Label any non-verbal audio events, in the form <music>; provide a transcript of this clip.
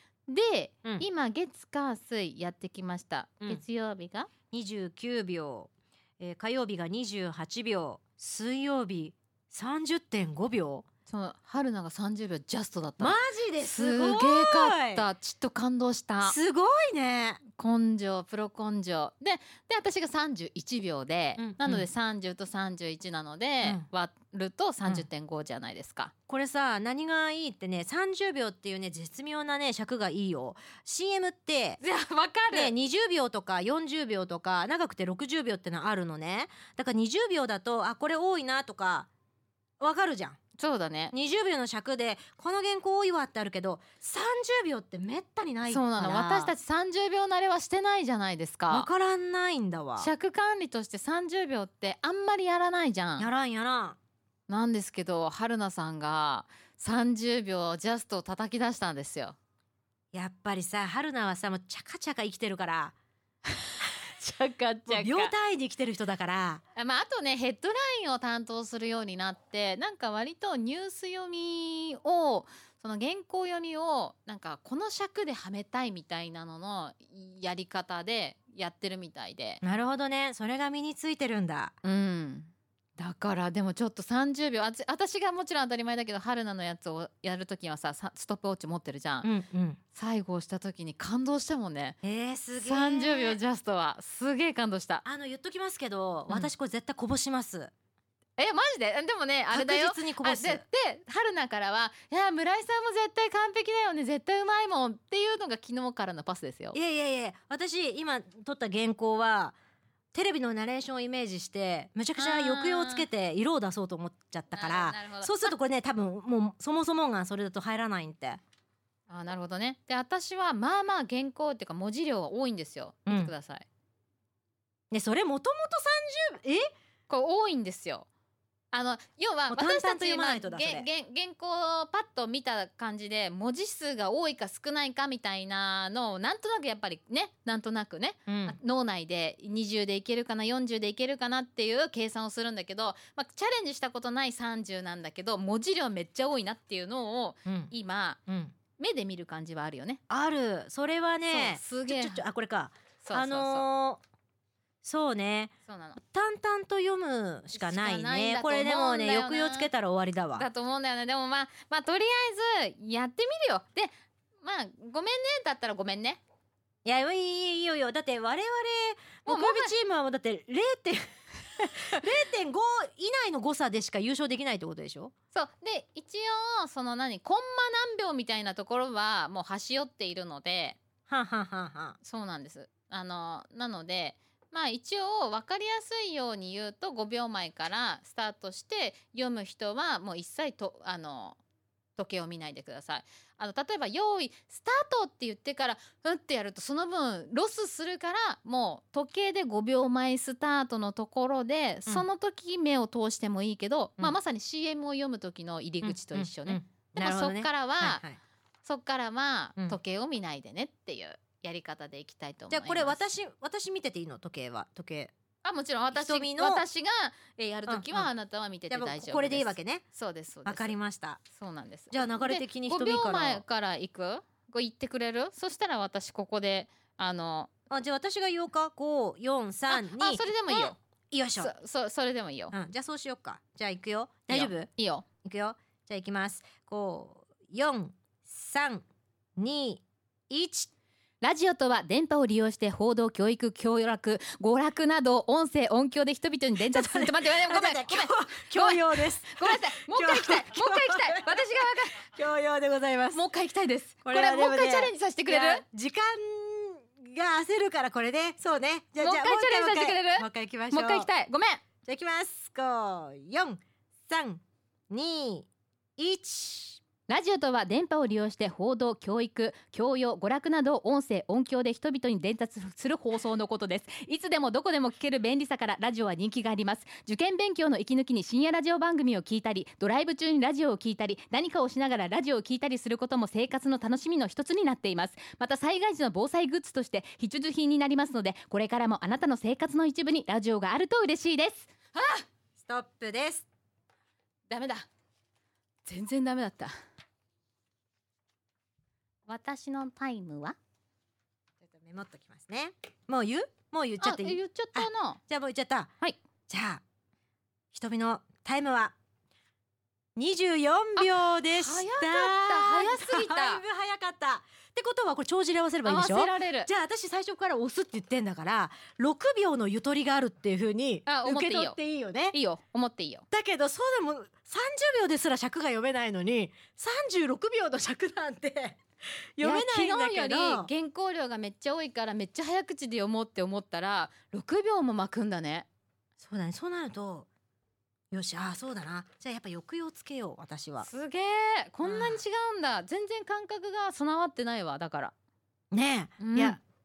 で、うん今月火水やってきました、うん月曜日が29秒、えー火曜日が28秒水曜日30.5秒その春菜が30秒ジャストだったマジですごいすげえかったちょっと感動したすごいね根性プロ根性でで私が31秒で、うんなのうでん30と31なので、うん割ると30.5じゃないですか、これさ何がいいってね30秒っていうね絶妙なね尺がいいよ CM ってじゃあ分かね、20秒とか40秒とか長くて60秒ってのあるのねだから20秒だとあこれ多いなとかわかるじゃんそうだね20秒の尺でこの原稿多いわってあるけど30秒ってめったにないそからうなの私たちち30秒慣れはしてないじゃないですかわからんないんだわ尺管理として30秒ってあんまりやらないじゃやんらんやらんなんですけど春菜さんが30秒ジャストを叩き出したんですよやっぱりさ春菜はさもうチャカチャカ生きてるからちゃかちもう秒単位で生きてる人だからあまあ、あとねヘッドラインを担当するようになってなんか割とニュース読みをその原稿読みをなんかこの尺ではめたいみたいなののやり方でやってるみたいで。なるほどねそれが身についてるんだうんだからでもちょっと30秒あつ私がもちろん当たり前だけど春菜のやつをやるときはささストップウォッチ持ってるじゃん、んうん最後押したときに感動したもんねえー、すげえ30秒ジャストはすげえ感動したあの言っときますけど、うん私これ絶対こぼしますえマジででもねあれだよ確実にこあぼですで春菜からは「いや村井さんも絶対完璧だよね絶対うまいもん」っていうのが昨日からのパスですよい。やいやいや私今撮った原稿はテレビのナレーションをイメージしてむちゃくちゃ抑揚をつけて色を出そうと思っちゃったからなるほどそうするとこれね多分もうそもそもがそれだと入らないんであーなるほどね。で私はまあまあ原稿っていうか文字量は多いんですよ。うん見てください。でそれもともと30えこれ多いんですよ。あの要はもう淡々と私たち読ま今ないと原だ原それ原稿をパッと見た感じで文字数が多いか少ないかみたいなのをなんとなくやっぱりねなんとなくねあ脳内で20でいけるかな40でいけるかなっていう計算をするんだけど、まあ、チャレンジしたことない30なんだけど文字量めっちゃ多いなっていうのをうん今うん目で見る感じはあるよね。あるそれはねそうすげえちょちょちょあこれかそうそうそう、あのーそうねそうなの淡々と読むしかなしいかないんねだとこ思うれんだでよなもね抑揚つけたら終わりだわだと思うんだよねでもまあまあとりあえずやってみるよでまあごめんねだったらごめんねいやいいよいいよいいよだって我々もう <laughs> 木曜日チームはもうだって0点0.5以内の誤差でしか優勝できないってことでしょそうで一応その何コンマ何秒みたいなところはもう端折っているのではんはんはんはんそうなんですあのなのでまあ一応分かりやすいように言うと5秒前からスタートして読む人はもう一切とあの時計を見ないでくださいあの例えば「用意スタート!」って言ってから「うん」ってやるとその分ロスするからもう時計で5秒前スタートのところで、うんその時目を通してもいいけど、まうあ、んまさに CM を読む時の入り口と一緒ね。うんうんうんでもなるほどそっねからは、はいはいそっからはうん時計を見ないでねっていうやり方でいきたいと思じいゃまあす。これ私私見てていいの時計は時計あもちろん私瞳の私がえーやるときうんうんはあなたは見ててやっ大丈ぱ夫です。これでいいわけねそうですそうです。わかりましたそうなんです。じゃあ流れ的に5瞳秒か前らから行く？こう言ってくれる？そしたら私ここであのあじゃあ私が言おうかあ5432あそれでもいいよ。よいしょそそそれでもいいよ。うんじゃあそうしようかじゃあ行くよ大丈夫いいよ。いくよじゃあ行きます5321ラジオとは電波を利用して報道、教育、教育、娯楽など音声、音響で人々に伝達する。ちょっと待って、ごめん、ごめん、ごめん教養ですなさい。もう一回行きたい。もう一回行きたい。私が分か教養でございまする。 <laughs> もう一回行きたいです。ここれれはもう一でも回ねチャレンジさせてくれいやる？時間が焦るからこれでそうねじゃあじゃあもう一回もう一チャレンジさせてくれるもう一回行きましょもうう一回行きたい。ごめん。じゃあ行きます5432ラジオとは電波を利用して報道、教育、教養、娯楽などを音声、音響で人々に伝達する放送のことです。いつでもどこでも聞ける便利さからラジオは人気があります。受験勉強の息抜きに深夜ラジオ番組を聞いたり、ドライブ中にラジオを聞いたり、何かをしながらラジオを聞いたりすることも生活の楽しみの一つになっています。また災害時の防災グッズとして必需品になりますので、これからもあなたの生活の一部にラジオがあると嬉しいです。ストップですダメだ全然ダメだった私のタイムはちょっとメモっときますねもう言うもう言っちゃっていい言っちゃったなじゃあもう言っちゃったはいじゃあ瞳のタイムは24秒でしたあ早かった早すぎただいぶ早かったってことはこれ帳尻合わせればいいでしょ合わせられるじゃあ私最初から押すって言ってんだから6秒のゆとりがあるっていうふうにあ思っ受ていいけよ取っていいよねいいよ思っていいよだけどそうだもん30秒ですら尺が読めないのに36秒の尺なんて <laughs> 読めないんだけどいや昨日より原稿量がめっちゃ多いからめっちゃ早口で読もうって思ったら6秒も巻くんだねそうだねそうなるとよしああそうだなじゃあやっぱ抑揚つけよう私はすげえこんなに違うんだ全然感覚が備わってないわだから、ねえ、うんいや